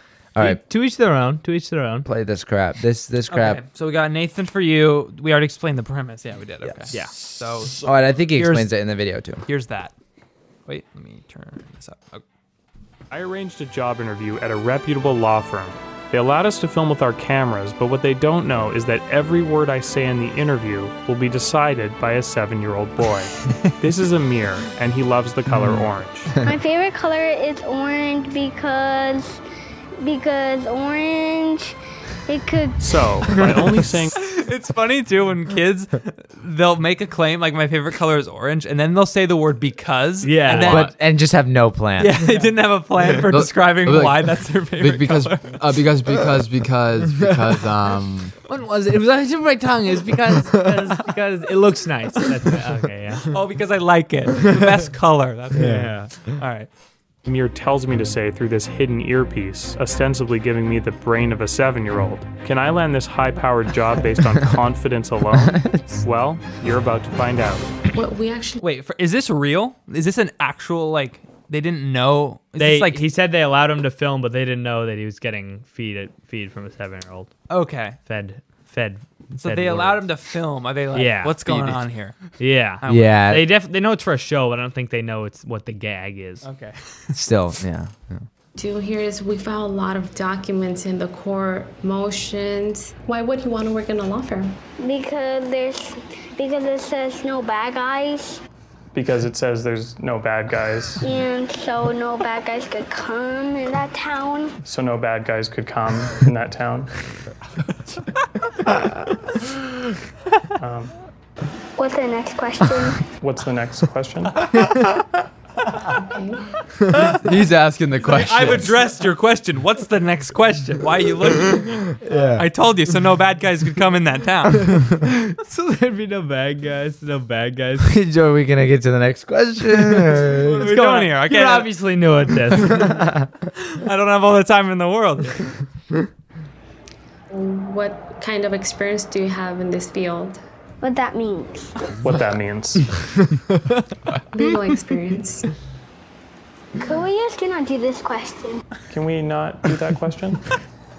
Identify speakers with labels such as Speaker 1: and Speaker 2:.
Speaker 1: All
Speaker 2: to- e-,
Speaker 1: right,
Speaker 2: to each their own. To each their own.
Speaker 1: play this crap. This this crap.
Speaker 3: Okay, so we got Nathan for you. We already explained the premise. Yeah, we did. Okay.
Speaker 2: Yeah.
Speaker 3: So
Speaker 1: All right, Oh, I think he
Speaker 3: Here's-
Speaker 1: explains it in the video too.
Speaker 3: here's that. Wait, let me turn this up. Oh. Okay.
Speaker 4: I arranged a job interview at a reputable law firm. They allowed us to film with our cameras, but what they don't know is that every word I say in the interview will be decided by a seven year old boy. this is Amir, and he loves the color orange.
Speaker 5: My favorite color is orange because because orange it could
Speaker 4: So, by only saying
Speaker 3: it's funny too when kids they'll make a claim like my favorite color is orange, and then they'll say the word because.
Speaker 2: Yeah.
Speaker 3: and then,
Speaker 1: but and just have no plan.
Speaker 3: yeah, they didn't have a plan for
Speaker 6: They'll-
Speaker 3: describing
Speaker 6: they'll be
Speaker 3: why
Speaker 6: like-
Speaker 3: that's their
Speaker 6: Be-
Speaker 3: favorite.
Speaker 6: because uh, because because because because um
Speaker 1: When was it? It was on the tip of my tongue. It's because
Speaker 2: because, because it looks nice. That's, okay, yeah.
Speaker 3: color. oh, because I like it. It's the best color. That's
Speaker 2: Yeah.
Speaker 3: All right.
Speaker 4: Mir tells me to say through this hidden earpiece, ostensibly giving me the brain of a seven year old. Can I land this high powered job based on confidence alone? Well, you're about to find out.
Speaker 7: What we actually
Speaker 3: Wait, for, is this real? Is this an actual like? They didn't know. Is
Speaker 2: They
Speaker 3: this like
Speaker 2: he said they allowed him to film, but they didn't know that he was getting feed feed from a seven year old.
Speaker 3: okay.
Speaker 2: Fed fed.
Speaker 3: So they allowed him to film. Are they like,
Speaker 2: Yeah.
Speaker 3: what's going on here?
Speaker 2: Yeah.
Speaker 1: yeah,
Speaker 2: They def they know it's for a show, but I don't think they know it's what the gag is.
Speaker 3: Okay.
Speaker 1: still yeah.
Speaker 7: do here is we file a lot of documents in the court motions. Why would you want to work in a law firm?
Speaker 5: Because there's because it says no bad guys,
Speaker 4: Because it says there's no bad guys,
Speaker 5: and so no bad guys could come in that town.
Speaker 4: so no bad guys could come in that town.
Speaker 5: What's the next question?
Speaker 4: Um, What's the next question?
Speaker 6: he's asking the question.
Speaker 3: I've addressed your question. What's the next question? Why are you looking? Yeah. I told you, so no bad guys could come in that town.
Speaker 2: so there'd be no bad guys, no bad guys.
Speaker 1: Joe, are we gonna get to the next question?
Speaker 3: What's going on here? I
Speaker 2: You
Speaker 3: can't.
Speaker 2: obviously knew it. This.
Speaker 3: I don't have all the time in the world.
Speaker 7: What kind of experience do you have in this field?
Speaker 5: what that means?
Speaker 4: What that means.
Speaker 7: Legal experience.
Speaker 5: Could we just do not do this question?
Speaker 4: Can we not do that question?